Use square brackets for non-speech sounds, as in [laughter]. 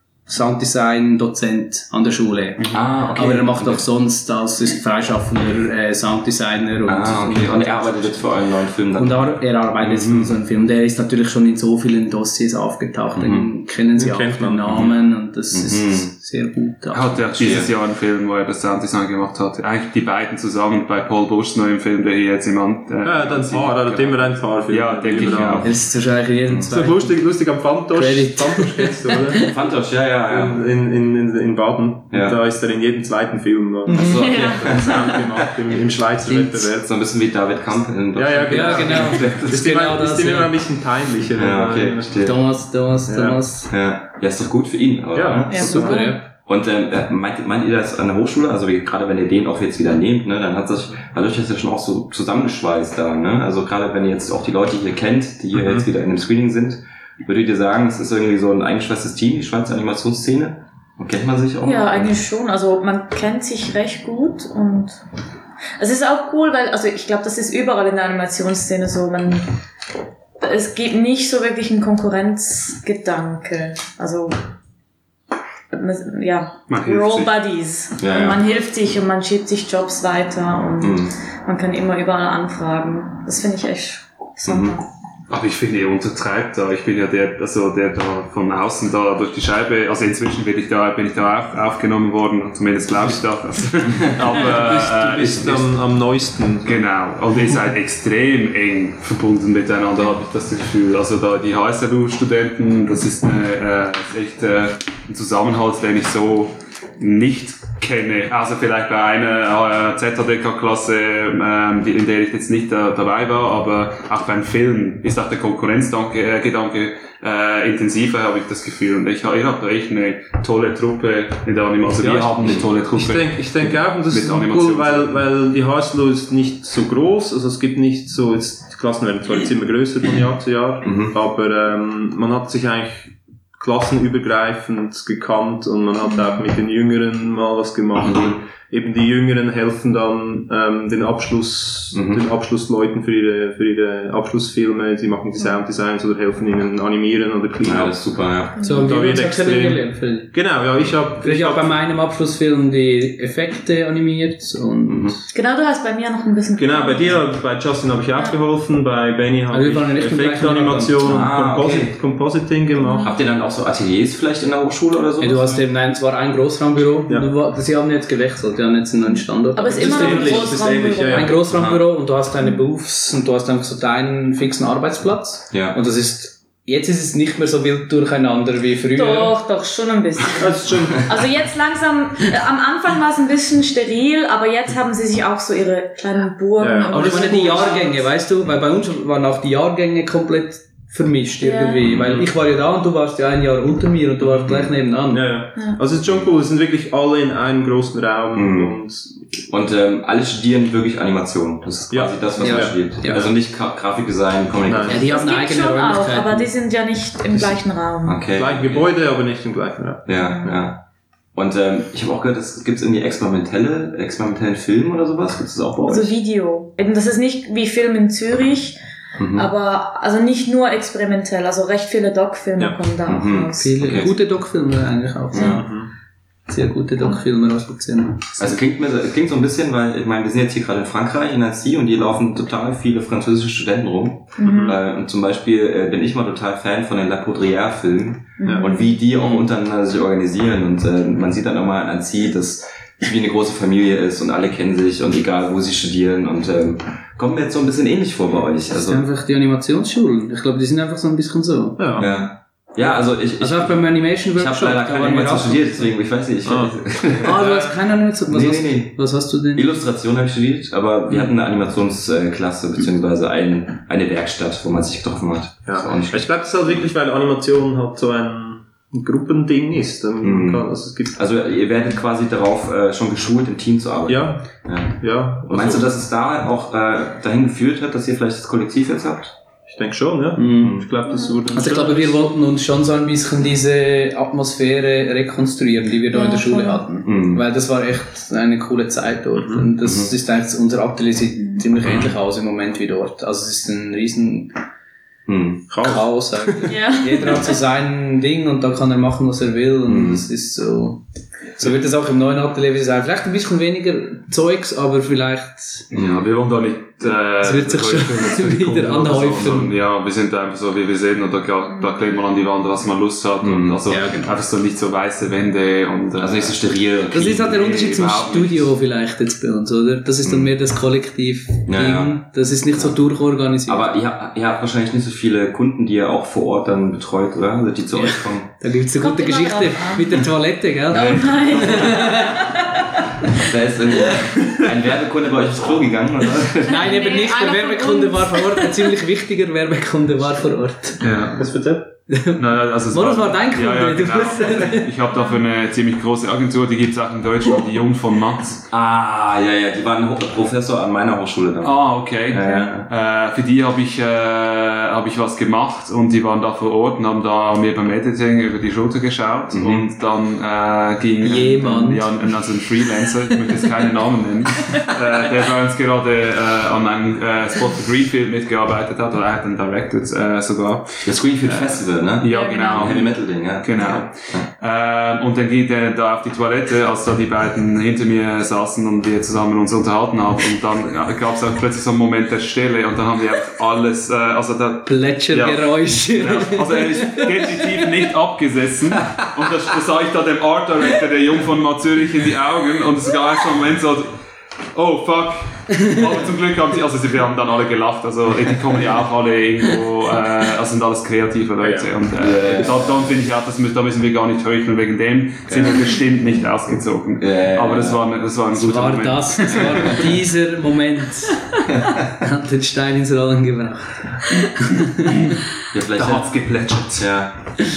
Sounddesign-Dozent an der Schule. Ah, okay. Aber er macht auch sonst als ist freischaffender äh, Sounddesigner und, Ah, okay. Und er arbeitet jetzt für einen neuen Film dann. und auch, er arbeitet jetzt in so einem Film. Der ist natürlich schon in so vielen Dossiers aufgetaucht, den kennen sie auch kennt den man. Namen und das ist sehr gut. Er hat ja dieses Jahr einen Film, wo er das Sounddesign gemacht hat. Eigentlich die beiden zusammen bei Paul Busch noch im Film, der hier jetzt im An äh, Ja, dann Fahr, er hat immer ein Fahrfilm. Ja, denke ich Überall. auch. Er ist wahrscheinlich in jedem So zweiten lustig, lustig am Fantosch. Credit. Fantosch [laughs] kennst du, oder? Fantosch, ja, ja, ja. In, in, in, in Baden. Ja. Da ist er in jedem zweiten Film noch Mhm. Also, So, okay. [laughs] Sound gemacht, im, im Schweizer Wettbewerb. So ein bisschen wie David Kamp in Ja, ja, genau. [laughs] Ja, genau. Das Ist dem genau ist das, dem immer ja. ein bisschen peinlicher. Ja, okay, verstehe. Thomas, Thomas, Thomas. Ja. ja, ist doch gut für ihn. Aber, Ja. Mhm. ne? Super, ja. Und ähm, äh, meint, meint ihr das an der Hochschule? Also wie, gerade wenn ihr den auch jetzt wieder nehmt, ne, dann hat sich dadurch ist ja schon auch so zusammengeschweißt da. Ne? Also gerade wenn ihr jetzt auch die Leute hier kennt, die hier Mhm. jetzt wieder in dem Screening sind, würdet ihr sagen, es ist irgendwie so ein eingeschweißtes Team, die Schweizer Animationsszene? Und kennt man sich auch? Ja, eigentlich schon. Also man kennt sich recht gut und es ist auch cool, weil, also ich glaube, das ist überall in der Animationsszene so. Man, es gibt nicht so wirklich einen Konkurrenzgedanke. Also man- ja, Man we're hilft all sich. buddies. Ja, und ja. man hilft sich und man schiebt sich Jobs weiter und Mhm. man kann immer überall anfragen. Das finde ich echt super. Mhm. Aber ich finde, ihr untertreibt da. Ich bin ja der, also der da von außen da durch die Scheibe. Also inzwischen bin ich da, bin ich da auf, aufgenommen worden. Zumindest glaube ich Also das. Aber Du äh, ich, bist am, am neuesten. genau. Und ihr seid extrem eng verbunden miteinander, habe ich das Gefühl. Also da die HSLU-Studenten, das ist, eine, äh, ist echt äh, ein Zusammenhalt, den ich so nicht kenne. Also vielleicht bei einer äh, ZHDK-Klasse, ähm, die- in der ich jetzt nicht da, dabei war, aber auch beim Film ist auch der Konkurrenzgedanke äh, Gedanke, äh, intensiver, habe ich das Gefühl. Und ich, ihr habt da echt eine tolle Truppe in der Animation. Also Ja, wir haben eine tolle Truppe. Ich denke ich denk auch, und das Mit ist Animation. cool, weil, weil die Haslo ist nicht so groß, also es gibt nicht so, jetzt, die Klassen werden zwar jetzt immer größer von Jahr zu Jahr, Mhm. aber ähm, man hat sich eigentlich klassenübergreifend gekannt und man hat auch mit den Jüngeren mal was gemacht. Und Eben die Jüngeren helfen dann ähm, den Abschluss, Mhm. den Abschlussleuten für ihre, für ihre Abschlussfilme, sie machen die Sounddesigns oder helfen ihnen animieren oder Ja, clean das ist super, ja. So haben Da wir wird uns auch extrem- kennengelernt. Phil. Genau, ja, ich habe Ich habe bei meinem Abschlussfilm die Effekte animiert und Genau, du hast bei mir noch ein bisschen. Genau, bei dir, bei Justin habe ich auch geholfen, bei Benny Aber habe wir ich waren ja nicht im gleichen Effektanimation und Laden. Ah, Composi- okay. Compositing gemacht. Habt ihr dann auch so Ateliers vielleicht in der Hochschule oder so? Hey, du hast eben, nein, es war ein Großraumbüro. Ja. Du war- Sie haben jetzt gewechselt, die haben jetzt einen neuen Standort. Aber es ist Das immer noch ein ähnlich, das ist ähnlich, ja, Großraumbüro. ja. ein Großraumbüro und du hast deine Berufs- und du hast einfach so deinen fixen Arbeitsplatz. Ja. Und das ist, jetzt ist es nicht mehr so wild durcheinander wie früher. Doch, doch, schon ein bisschen. Das ist schon, Also jetzt langsam, äh, am Anfang war es ein bisschen steril, aber jetzt haben sie sich auch so ihre kleinen Burgen. Ja, ja. und Aber ich meine die Burgen. Jahrgänge, weißt du, weil bei uns waren auch die Jahrgänge komplett vermischt Ja. irgendwie. Weil ich war ja da und du warst ja ein Jahr unter mir und du warst gleich nebenan. Ja, ja. Ja. Also es ist schon cool, es sind wirklich alle in einem großen Raum Mhm. und Und ähm, alle studieren wirklich Animation. Das ist Ja. quasi das, was Ja. man studiert. Ja. Also nicht Gra Grafikdesign, Kommunikation. Ja, die haben eine Das gibt eigene schon auch, Räumlichkeit. aber die sind ja nicht im gleichen Raum. Okay. gleiche Gebäude, aber nicht im gleichen Raum. Ja, Mhm. ja. Und ähm, ich habe auch gehört, es gibt irgendwie experimentelle, experimentellen Film oder sowas. Gibt es auch bei euch? Also Video. Eben, das ist nicht wie Film in Zürich, mhm. aber also nicht nur experimentell. Also recht viele Doc-Filme Ja. kommen da auch Mhm. raus. Viele Okay. gute Doc-Filme eigentlich auch. Ja. Sehr gute Doc-Filme aus der Szene. Also klingt mir so- klingt so ein bisschen, weil ich meine, wir sind jetzt hier gerade in Frankreich, in Nancy, und hier laufen total viele französische Studenten rum. Mhm. Äh, und zum Beispiel äh, bin ich mal total Fan von den La Poudrière-Filmen Mhm. und wie die auch untereinander sich organisieren. Und äh, man sieht dann auch mal in Nancy, dass es wie eine große Familie ist und alle kennen sich und egal wo sie studieren und ähm, kommt mir jetzt so ein bisschen ähnlich vor bei euch. Das Also, sind einfach die Animationsschulen. Ich glaube, die sind einfach so ein bisschen so. Ja. ja. ja, also ich, ich, Also auch beim Animation ich habe Workshop. leider da keine waren wir Animation auch- studiert, deswegen, ich weiß nicht. Ich, Ah. Ah, du hast keine Animation. Was, Äh, Nee, hast, nee, nee. was hast du denn? Illustration habe ich studiert, aber Hm. wir hatten eine Animationsklasse beziehungsweise ein, eine Werkstatt, wo man sich getroffen hat. Ja. Ist auch nicht schlecht. Ich glaube, das ist halt wirklich, weil Animation halt so ein Gruppending ist. dann Mhm. Kann, also es gibt, Also ihr werdet quasi darauf äh, schon geschult, im Team zu arbeiten. ja, Ja. ja. Also Und meinst du, dass es da auch äh, dahin geführt hat, dass ihr vielleicht das Kollektiv jetzt habt? Ich denke schon, ja. Mhm. Hm. Ich glaube, das wurde. Also ich glaube, wir wollten uns schon so ein bisschen diese Atmosphäre rekonstruieren, die wir da Ja, in der Schule voll. hatten. Mhm. Weil das war echt eine coole Zeit dort. Und das ist eigentlich, unser Atelier Mhm. sieht ziemlich ähnlich aus im Moment wie dort. Also es ist ein riesen Mhm. Chaos. Chaos eigentlich. Ja. Jeder hat so sein Ding und da kann er machen, was er will. Und Mhm. das ist so. So wird es auch im neuen Atelier sein. Vielleicht ein bisschen weniger Zeugs, aber vielleicht. Ja, wir wollen da nicht. Äh, Es wird sich schon zurückkommen [laughs] wieder oder so, anhäufen. sondern, Ja, wir sind einfach so, wie wir sind, und da, kle- da klebt man an die Wand, was man Lust hat. Und Mhm. also Ja, genau. einfach so nicht so weiße Wände und. Äh, Also nicht so steril. Das ist halt der Unterschied zum überhaupt nicht. Studio vielleicht jetzt bei uns, oder? Das ist dann mehr das Kollektiv. Hm. Ja, ja. Das ist nicht so durchorganisiert. Aber ihr, habt- ihr habt wahrscheinlich nicht so viele Kunden, die ihr auch vor Ort dann betreut, oder? Also die zu euch kommen. da gibt's eine Kommt gute immer Geschichte drauf an. mit der Toilette, gell? Da ist [laughs] irgendwie ein Werbekunde bei euch ins Klo gegangen, oder? Nein, eben Nee, nicht. Der einer von Werbekunde uns. war vor Ort. Ein ziemlich wichtiger Werbekunde war vor Ort. Ja. Was für der? [laughs] Nein, nein, also es Moritz war dein Kunde. Ja, ja, du genau. musst- Ich habe da für eine ziemlich große Agentur, die gibt es auch in Deutschland, die Jung von Max. Ah, ja, ja, die waren Ho- Professor an meiner Hochschule dann. Ah, okay. Ja, ja. Äh, für die habe ich, äh, hab ich was gemacht und die waren da vor Ort und haben da mir beim Editing über die Schulter geschaut Mhm. und dann äh, ging Jemand. ja, ein- also ein Freelancer, ich möchte jetzt keinen Namen nennen, äh, der bei uns gerade äh, an einem äh, Spot for Greenfield mitgearbeitet hat oder er hat einen Directed äh, sogar. Das Greenfield Festival, ne? Ja, Ja, genau. genau. Heavy Metal Ding, ja. Genau. Ähm, und dann geht er da auf die Toilette, als da die beiden hinter mir saßen und wir zusammen uns unterhalten haben. Und dann gab es auch plötzlich so einen Moment der Stille und dann haben wir einfach alles, äh, also da, Plätschergeräusche. ja, also er ist definitiv nicht abgesessen. Und das, das sah ich da dem Art Director, der Jung von Matt Zürich, in die Augen und es gab so einen Moment so, oh fuck. Aber zum Glück haben sie, also sie, wir haben dann alle gelacht, also die kommen ja auch alle irgendwo, äh, also sind alles kreative Leute und äh, da, dann finde ich auch, das, mü- da müssen wir gar nicht heucheln, wegen dem sind wir bestimmt nicht ausgezogen. ja, Aber ja. das war, ein- das war ein Das guter war Moment. das. Das war dieser [laughs] Moment. Hat den Stein ins Rollen gebracht. Ja, vielleicht Da hat's geplätschert. ja.